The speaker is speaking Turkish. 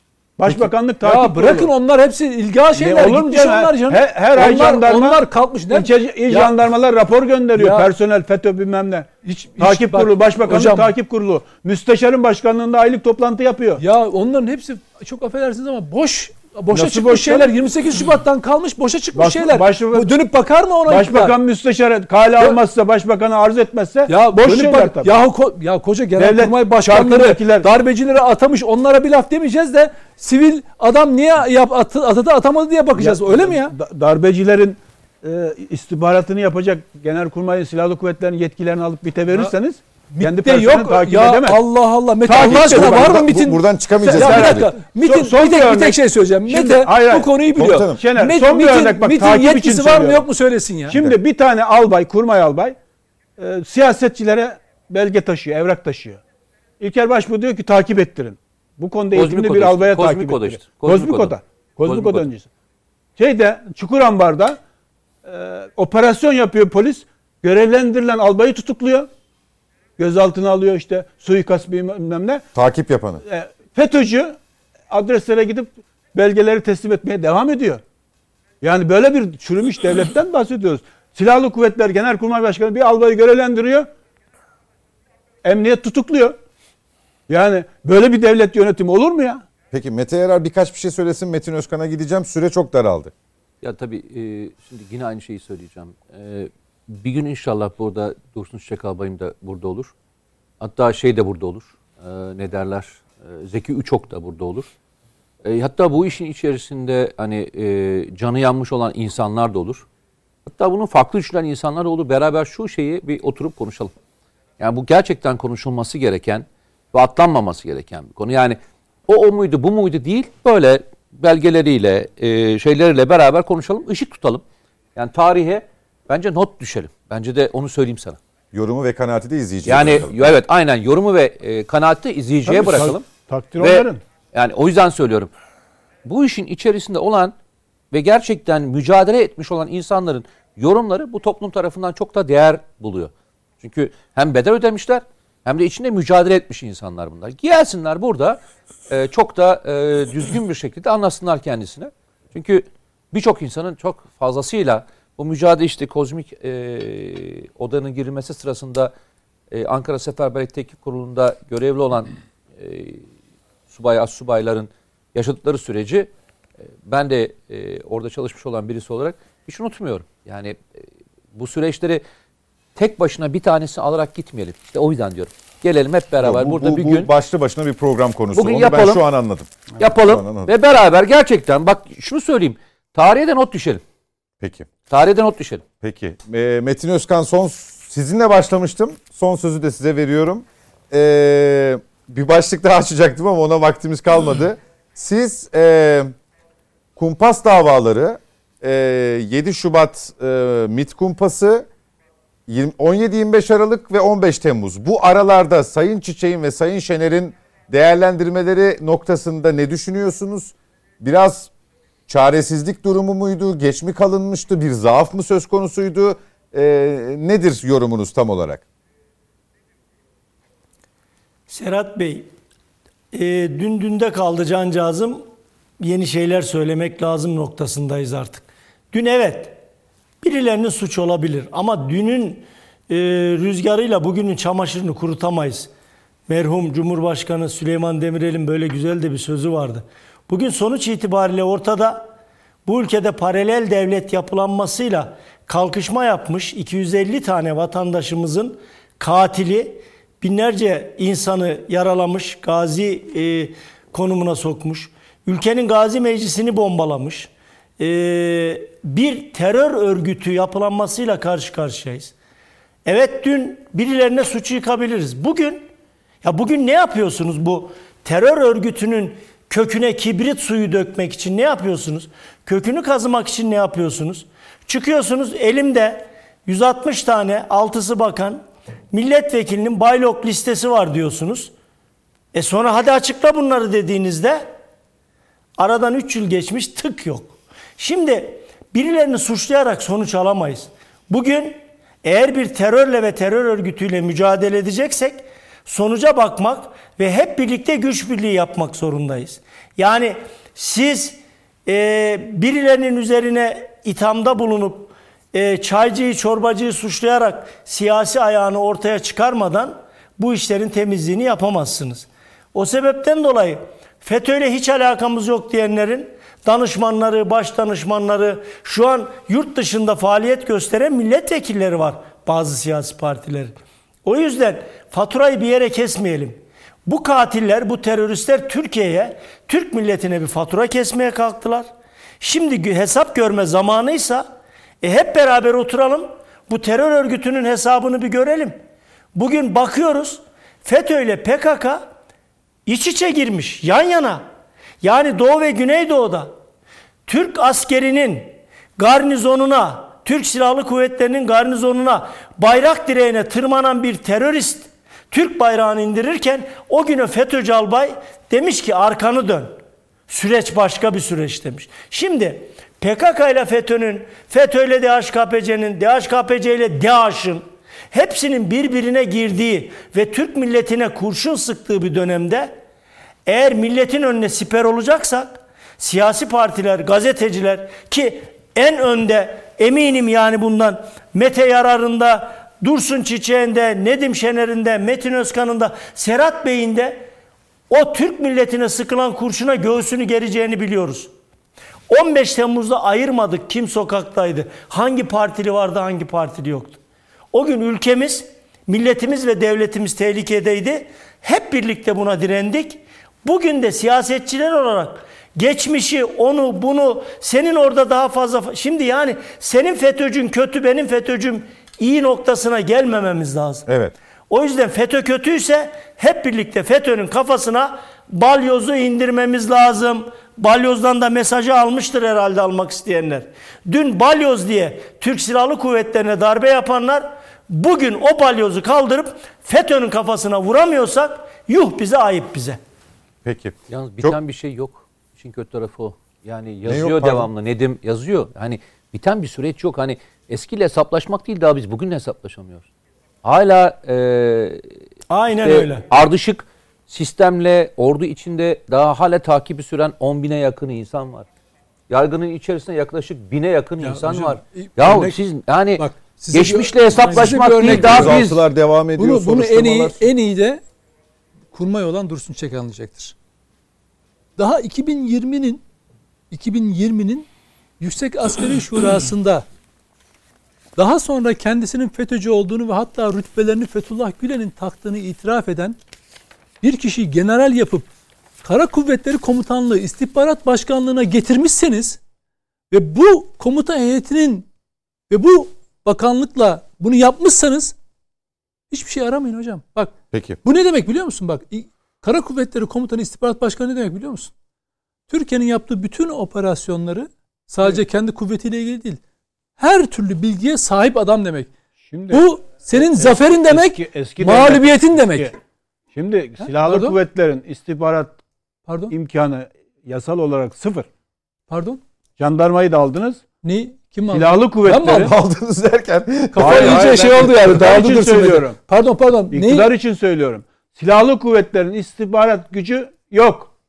Başbakanlık takip Ya bırakın kurulu. onlar hepsi ilgal şeyler. olur mu canım? onlar canım. Her, her ay onlar, jandarma, onlar kalkmış. Ne? İlçe, il jandarmalar rapor gönderiyor. Ya- Personel, FETÖ bilmem ne. Hiç- hiç- takip bak, kurulu, başbakanlık hocam- takip kurulu. Müsteşarın başkanlığında aylık toplantı yapıyor. Ya onların hepsi çok affedersiniz ama boş boşa Nasıl çıkmış boş şeyler. 28 Şubat'tan kalmış boşa çıkmış Baş- şeyler. başbakan- Bu dönüp bakar mı ona? Başbakan iktidar? müsteşara kale almazsa, başbakanı arz etmezse ya boş dönüp şeyler bak, tabii. yahu ko- ya koca genelkurmay başkanları darbecileri atamış onlara bir laf demeyeceğiz de sivil adam niye yap, atı, atadı atamadı diye bakacağız. Ya, Öyle mi ya? da- Darbecilerin e, istihbaratını yapacak Genelkurmay Silahlı Kuvvetleri'nin yetkilerini alıp bite verirseniz kendi MIT'te personel yok. takip Ya edemez. Allah Allah. Mete Takip Allah aşkına var mı MIT'in? buradan çıkamayacağız Ya bir dakika. MIT'in Son- son bir, tek, bir bir tek şey söyleyeceğim. Şimdi- Mete hayır, hayır. bu konuyu biliyor. Komutanım. Şener, MIT- son bir MIT'in- örnek bak, MIT'in takip için yetkisi var mı yok mu söylesin ya. Şimdi bir tane albay, kurmay albay e, siyasetçilere belge taşıyor, evrak taşıyor. İlker Başbuğ diyor ki takip ettirin. Bu konuda Kozmik eğitimli bir albaya kozmik takip oda ettirin. işte, kozmik oda. Kozmik oda. öncesi. Şeyde Çukurambar'da e, operasyon yapıyor polis. Görevlendirilen albayı tutukluyor. Gözaltına alıyor işte suikast bilmem ne. Takip yapanı. E, FETÖ'cü adreslere gidip belgeleri teslim etmeye devam ediyor. Yani böyle bir çürümüş devletten bahsediyoruz. Silahlı Kuvvetler Genelkurmay Başkanı bir albayı görevlendiriyor. Emniyet tutukluyor. Yani böyle bir devlet yönetimi olur mu ya? Peki Mete Yarar birkaç bir şey söylesin. Metin Özkan'a gideceğim. Süre çok daraldı. Ya tabii e, şimdi yine aynı şeyi söyleyeceğim. E, bir gün inşallah burada Dursun Çiçek Albayım da burada olur. Hatta şey de burada olur. E, ne derler? E, Zeki Üçok da burada olur. E, hatta bu işin içerisinde hani e, canı yanmış olan insanlar da olur. Hatta bunun farklı düşünen insanlar olur. Beraber şu şeyi bir oturup konuşalım. Yani bu gerçekten konuşulması gereken ve atlanmaması gereken bir konu. Yani o o muydu bu muydu değil böyle belgeleriyle e, şeyleriyle beraber konuşalım ışık tutalım. Yani tarihe bence not düşelim. Bence de onu söyleyeyim sana. Yorumu ve kanaati de izleyiciye Yani bırakalım. evet aynen yorumu ve e, kanaati izleyiciye Tabii, bırakalım. tak- takdir Ve onların. yani o yüzden söylüyorum. Bu işin içerisinde olan ve gerçekten mücadele etmiş olan insanların yorumları bu toplum tarafından çok da değer buluyor. Çünkü hem bedel ödemişler hem de içinde mücadele etmiş insanlar bunlar. Gelsinler burada e, çok da e, düzgün bir şekilde anlatsınlar kendisine. Çünkü birçok insanın çok fazlasıyla bu mücadele işte kozmik e, odanın girilmesi sırasında e, Ankara Seferberlik Teknik Kurulu'nda görevli olan e, subay as subayların yaşadıkları süreci e, ben de e, orada çalışmış olan birisi olarak hiç unutmuyorum. Yani e, bu süreçleri tek başına bir tanesi alarak gitmeyelim. İşte o yüzden diyorum. Gelelim hep beraber bu, burada bu- bir bu gün başlı başına bir program konusu. Bugün Onu yapalım. ben şu an anladım. yapalım an anladım. ve beraber gerçekten bak şunu söyleyeyim. Tarihe de not düşelim. Peki. Tarihe de not düşelim. Peki. Ee, Metin Özkan son sizinle başlamıştım. Son sözü de size veriyorum. Ee, bir başlık daha açacaktım ama ona vaktimiz kalmadı. Siz e, kumpas davaları e, 7 Şubat e, MIT kumpası 20 17-25 Aralık ve 15 Temmuz. Bu aralarda Sayın Çiçek'in ve Sayın Şener'in değerlendirmeleri noktasında ne düşünüyorsunuz? Biraz çaresizlik durumu muydu? Geç mi kalınmıştü? Bir zaaf mı söz konusuydu? Ee, nedir yorumunuz tam olarak? Serhat Bey, e, dün dünde kaldı cancağızım. Yeni şeyler söylemek lazım noktasındayız artık. Dün evet, birilerinin suç olabilir ama dünün e, rüzgarıyla bugünün çamaşırını kurutamayız. Merhum Cumhurbaşkanı Süleyman Demirel'in böyle güzel de bir sözü vardı. Bugün sonuç itibariyle ortada bu ülkede paralel devlet yapılanmasıyla kalkışma yapmış 250 tane vatandaşımızın katili binlerce insanı yaralamış, gazi e, konumuna sokmuş, ülkenin gazi meclisini bombalamış, e, bir terör örgütü yapılanmasıyla karşı karşıyayız. Evet dün birilerine suçu yıkabiliriz. Bugün ya bugün ne yapıyorsunuz bu terör örgütünün köküne kibrit suyu dökmek için ne yapıyorsunuz? Kökünü kazımak için ne yapıyorsunuz? Çıkıyorsunuz elimde 160 tane altısı bakan milletvekilinin baylok listesi var diyorsunuz. E sonra hadi açıkla bunları dediğinizde aradan 3 yıl geçmiş tık yok. Şimdi birilerini suçlayarak sonuç alamayız. Bugün eğer bir terörle ve terör örgütüyle mücadele edeceksek sonuca bakmak ve hep birlikte güç birliği yapmak zorundayız. Yani siz e, birilerinin üzerine ithamda bulunup e, çaycıyı, çorbacıyı suçlayarak siyasi ayağını ortaya çıkarmadan bu işlerin temizliğini yapamazsınız. O sebepten dolayı FETÖ'yle hiç alakamız yok diyenlerin danışmanları, baş danışmanları, şu an yurt dışında faaliyet gösteren milletvekilleri var bazı siyasi partilerin. O yüzden faturayı bir yere kesmeyelim. Bu katiller, bu teröristler Türkiye'ye, Türk milletine bir fatura kesmeye kalktılar. Şimdi hesap görme zamanıysa e hep beraber oturalım. Bu terör örgütünün hesabını bir görelim. Bugün bakıyoruz FETÖ ile PKK iç içe girmiş, yan yana. Yani Doğu ve Güneydoğu'da Türk askerinin garnizonuna, Türk Silahlı Kuvvetleri'nin garnizonuna, bayrak direğine tırmanan bir terörist Türk bayrağını indirirken o günü FETÖ'cü albay demiş ki arkanı dön. Süreç başka bir süreç demiş. Şimdi PKK ile FETÖ'nün, FETÖ ile DHKPC'nin, DHKPC ile DAEŞ'in hepsinin birbirine girdiği ve Türk milletine kurşun sıktığı bir dönemde eğer milletin önüne siper olacaksak siyasi partiler, gazeteciler ki en önde eminim yani bundan Mete Yarar'ında, Dursun Çiçek'inde, Nedim Şener'inde, Metin Özkan'ın da, Serhat Bey'in de o Türk milletine sıkılan kurşuna göğsünü gereceğini biliyoruz. 15 Temmuz'da ayırmadık kim sokaktaydı, hangi partili vardı, hangi partili yoktu. O gün ülkemiz, milletimiz ve devletimiz tehlikedeydi. Hep birlikte buna direndik. Bugün de siyasetçiler olarak geçmişi, onu, bunu, senin orada daha fazla... Şimdi yani senin FETÖ'cün kötü, benim FETÖ'cüm iyi noktasına gelmememiz lazım. Evet. O yüzden FETÖ kötüyse hep birlikte FETÖ'nün kafasına balyozu indirmemiz lazım. Balyozdan da mesajı almıştır herhalde almak isteyenler. Dün balyoz diye Türk Silahlı Kuvvetleri'ne darbe yapanlar bugün o balyozu kaldırıp FETÖ'nün kafasına vuramıyorsak yuh bize ayıp bize. Peki. Yalnız Çok- biten bir şey yok. İşin kötü tarafı o. Yani yok, yazıyor pardon? devamlı. Nedim yazıyor. Hani biten bir süreç yok. Hani eskiyle hesaplaşmak değil daha biz bugünle hesaplaşamıyoruz. Hala e, Aynen işte öyle. ardışık sistemle ordu içinde daha hala takibi süren 10 bine yakın insan var. Yargının içerisinde yaklaşık bine yakın Ya insan hocam, var. Ya örnek- siz yani Bak, geçmişle bir- hesaplaşmak bir örnek değil daha biz devam ediyor. Bunu, bunu en iyi en iyi de kurmay olan Dursun Çek anlayacaktır. Daha 2020'nin 2020'nin Yüksek Askeri Şurası'nda daha sonra kendisinin FETÖ'cü olduğunu ve hatta rütbelerini Fethullah Gülen'in taktığını itiraf eden bir kişiyi general yapıp Kara Kuvvetleri Komutanlığı İstihbarat Başkanlığı'na getirmişseniz ve bu komuta heyetinin ve bu bakanlıkla bunu yapmışsanız hiçbir şey aramayın hocam. Bak Peki. bu ne demek biliyor musun? Bak Kara Kuvvetleri Komutanı İstihbarat Başkanı ne demek biliyor musun? Türkiye'nin yaptığı bütün operasyonları sadece kendi kuvvetiyle ilgili değil. Her türlü bilgiye sahip adam demek. Şimdi Bu senin zaferin demek, eski- eski mağlubiyetin devlet- demek. eski- Şimdi silahlı Pardon? kuvvetlerin istihbarat Pardon, imkanı yasal olarak sıfır. pardon. Jandarmayı da aldınız. Ne? Kim aldı? Silahlı Ben mi? Aldınız derken. Kafa iyice hayır, şey oldu yani. Dağıldı için söylüyorum. Pardon pardon. İktidar Ne? için söylüyorum. Silahlı kuvvetlerin istihbarat gücü yok.